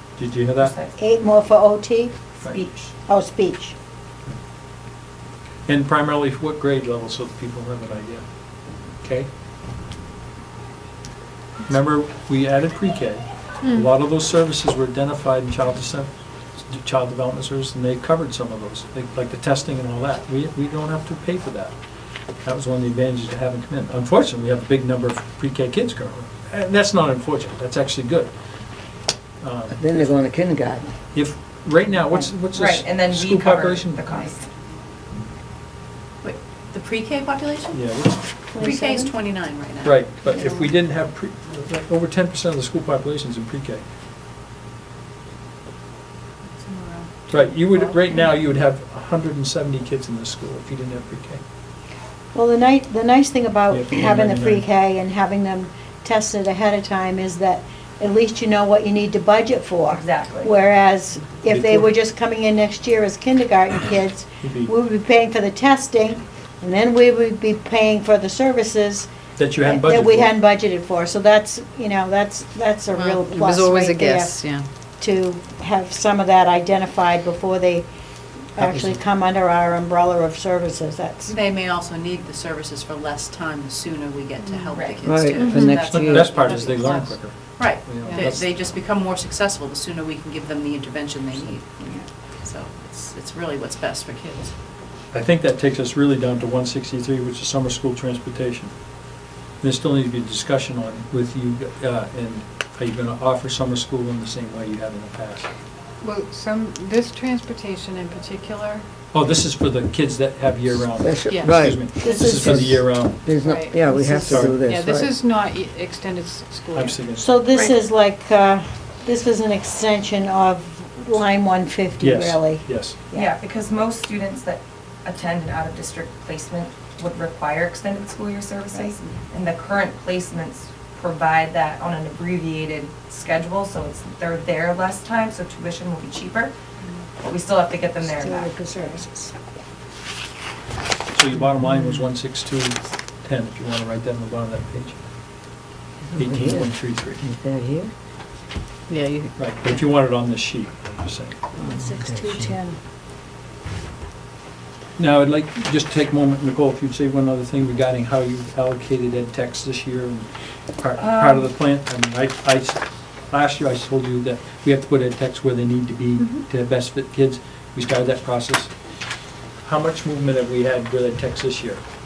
Did you hear that? precise. Eight more for OT? Speech. Oh, speech. And primarily what grade level, so that people have an idea. Okay? Remember, we added pre-K. A Hmm. lot of those services were identified in child descent, child development services, and they covered some of those, like- like the testing and all that. We, we don't have to pay for that. That was one of the advantages to having come in. Unfortunately, we have a big number of pre-K kids currently. And that's not unfortunate, that's actually good. Um, Then they're going to kindergarten. If, right now, what's, what's the Right, and then s- we school cover population? the cost. Wait, the pre-K population? Yeah, what's, Pre-K is 29 right now. Right, but if we didn't have, pre like, over 10% of the school population's in pre-K. Somewhere around. Right, you would, right now, you would have 170 kids in this school if you didn't have pre-K. Well, the nice, the nice thing about Yeah, having the 99. pre-K and having them tested ahead of time is that at least you know what you need to budget for. Exactly. Whereas if they were Before- just coming in next year as kindergarten kids, You'd we be- would be paying for the testing, and then we would be paying for the services. That you hadn't budgeted That we for. hadn't budgeted for, so that's, you know, that's, that's a real Well, plus It was always a right there. guess, yeah. to have some of that identified before they actually come under our umbrella of services, that's, They may also need the services for less time, the sooner we get to help the Right. kids too. Right, for So next that's- But year. The best part is they learn quicker. Right, Yeah. They- That's- they just become more successful, the sooner we can give them the intervention they need. So it's, it's really what's best for kids. I think that takes us really down to 163, which is summer school transportation. There still needs to be a discussion on with you, uh, and are you going to offer summer school in the same way you have in the past? Well, some, this transportation in particular, Oh, this is for the kids that have year-round. That's- Yeah. Excuse Right. me. This This is is for the just- year-round. There's no, Right. yeah, we This have to is- do this, yeah, this right. is not e- extended s- school. I'm year. seeing this. so this Right. is like, uh, this is an extension of line 150, Yes, really. Yes. Yeah. Yeah, because most students that attend an out-of-district placement would require extended school year services, and the current placements provide that on an abbreviated schedule, so it's, they're there less time, so tuition will be cheaper, but we still have to get them there and back. Student services. So your bottom line was 16210, if you want to write that on the bottom of that page. Over here. 18.33. Is that here? Yeah, you, Right, but if you want it on this sheet, I'm just saying. 16210. Now, I'd like, just take a moment, Nicole, if you'd say one other thing regarding how you allocated ed techs this year and part part of the Um, plan. I mean, I, I s- last year I told you that we have to put ed techs where they need to be to best fit kids. We started that process. How much movement have we had with ed techs this year?